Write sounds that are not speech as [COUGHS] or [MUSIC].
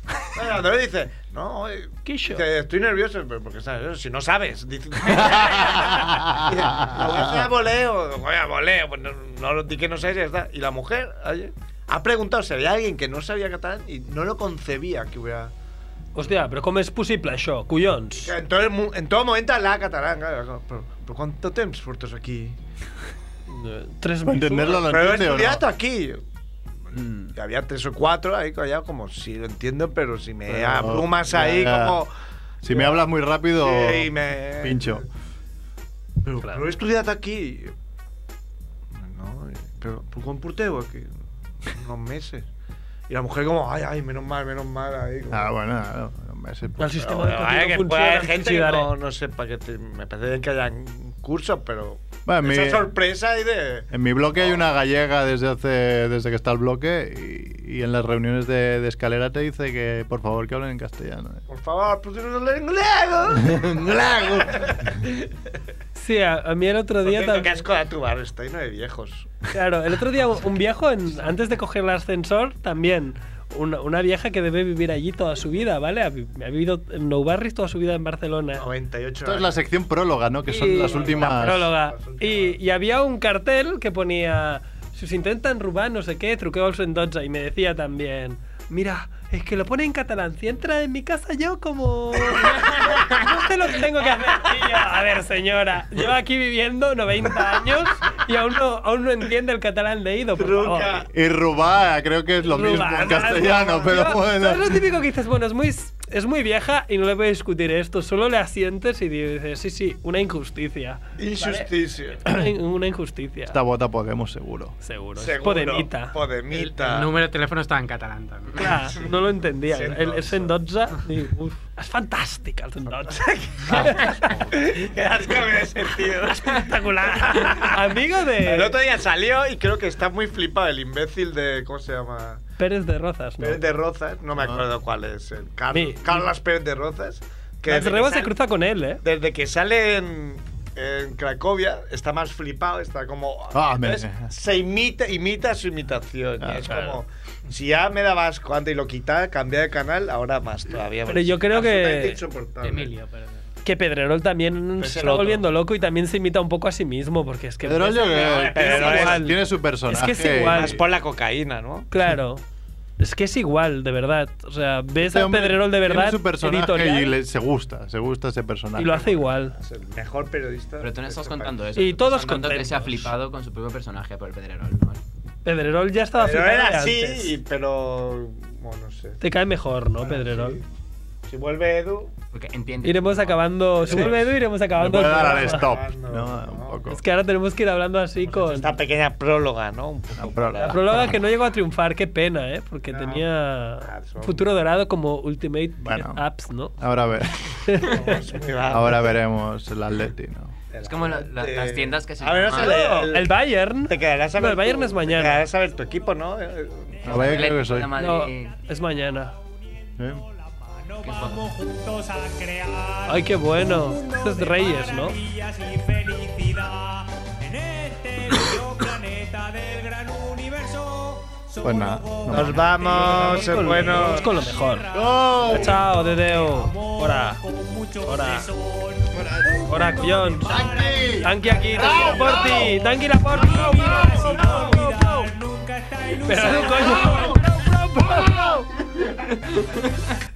Bueno, Andrés dice, no, eh, ¿Qué yo? dice, estoy nervioso, pero porque estás nervioso, si no sabes. [LAUGHS] Dice, "Dice, [LAUGHS] "Lo voy a hacer a voleo, lo voy a voleo, pues no, no lo di que no sé si está. Y la mujer oye, ha preguntado si había alguien que no sabía catalán y no lo concebía que hubiera. Hostia, pero com és possible això, collons? Que En todo, el mu- en todo momento hablaba catalán, claro. Pero, pero ¿cuánto tiempo portas aquí? Tres Para entenderlo lo Pero he entiende o no. Mm. estudiado aquí. Y había tres o cuatro ahí, ya como, sí, lo entiendo, pero si me Pero, abrumas ahí, ya. como. Si me hablas muy rápido, Sí, me- pincho. Pero, pero he estudiado aquí. No, eh, pero ¿por cuánto porteo aquí? Unos meses. Y la mujer como, ay, ay, menos mal, menos mal. Ahí, como- Ah, bueno, no, no me sé. El Pero, sistema bueno, vaya educatiu que Este no puede funciona, haber em gente que suicidaré. no, no sepa que te- me parece bien que hayan cursos, pero Bueno, mi- esa sorpresa y de... En mi bloque hay una gallega desde hace desde que está el bloque y, y en las reuniones de, de escalera te dice que por favor que hablen en castellano. ¿eh? Por favor, pues no le [LAUGHS] inglés. Sí, a, a mí el otro día Qué también... casco de tu bar, estoy no de viejos. Claro, el otro día un viejo, en- antes de coger el ascensor, también. Una, una vieja que debe vivir allí toda su vida, ¿vale? Ha, vi- ha vivido en Nou Barris toda su vida en Barcelona. 98 Esta es la sección próloga, ¿no? Que Y- son las últimas. la próloga. Y, y había un cartel que ponía, si os intentan robar no sé qué, truqueos en Dodge. Y me decía también, mira, es que lo pone en catalán. Si entra en mi casa yo como... [LAUGHS] no sé lo que tengo que hacer. Y yo, a ver, señora, llevo aquí viviendo 90 años y aún no, aún no entiende el catalán leído, por favor. Y rubá, creo que es lo mismo en Rubanas, castellano, ¿no? pero Yo- Es lo bueno. típico que dices, bueno, es muy, es muy vieja y no le voy a discutir esto. Solo le asientes y dices, sí, sí, una injusticia. Injusticia. [COUGHS] Una in- una injusticia. Esta vota Podemos seguro. Seguro. es Seguro. Podemita. Podemita. El número de teléfono estaba en catalán también. Clar, no lo entendía. Cent El, el dotze. 112, dic, uf, és fantàstic el 112. Qué [LAUGHS] asco me he sentido. [LAUGHS] Espectacular. Amigo El otro de día salió y creo que está muy flipado el imbécil de. ¿Cómo se llama? Pérez de Rozas, no? Pérez de Rozas. No me acuerdo cuál es. el Car- Mi- Carlos Pérez de Rozas. Que Las desde que Rebas se sale- cruza con él, ¿eh? Desde que sale en, en Cracovia, está más flipado, está como. Ah, me- Entonces, se imita, imita su imitación. Ah, es claro. como. Si ya me daba asco antes y lo quitaba, cambié de canal, ahora más todavía. Pero yo creo que- Absolutamente insoportable. Emilio, pero... Que Pedrerol también Es se el está otro. volviendo loco y también se imita un poco a sí mismo, porque es que... Pedrerol yo creo que Pero es tiene- igual. tiene su personaje. Es que es igual. Más por la cocaína, ¿no? Claro. Es que es igual, de verdad. O sea, ves a Pedrerol de verdad, Este Tiene su personaje editorial, y le- se gusta, se gusta ese personaje. y lo hace igual. Es el mejor periodista. este Pero tú no estás contando eso. Y tú estás todos contando que se ha flipado con su propio personaje por el Pedrerol. Pedrerol ya estaba Pero flipado era de así, antes. y- pero. Bueno, no sé. Te cae mejor, ¿no, Pedrerol? Si vuelve Edu. Porque entiende. Iremos acabando. Si Sí. vuelve Edu, iremos acabando. Le el puede dar programa. al stop, Ah, Pues ¿no? Un poco. Es que ahora tenemos que ir hablando así con. Esta pequeña próloga, ¿no? Un poco para- La próloga que no llegó a triunfar, qué pena, ¿eh? Porque Ah, tenía futuro dorado como Ultimate Apps, [LAUGHS] ¿no? Ahora, ve- muy bajo. Ahora veremos el Atleti, ¿no? Es como la- la- las tiendas que se Eh, A ver, no llaman- sé, Ah, el- El Bayern. Te quedarás a No, ver. el Bayern tu- es mañana. Te quedarás a ver tu equipo, ¿no? Eh, El Bayern creo que soy. ¿eh? No, es mañana. Vamos juntos a crear. Ay, qué bueno. Esto es de Reyes, ¿no? maravillas y felicidad en este bello planeta del gran universo. Pues nada. Nos vamos, es bueno. Vamos con lo mejor. Chao, Dedeo. Hora. Hora. Hora, John. Tanqui aquí, Tanqui por ti. Tanqui la por ti. Pero no, coño.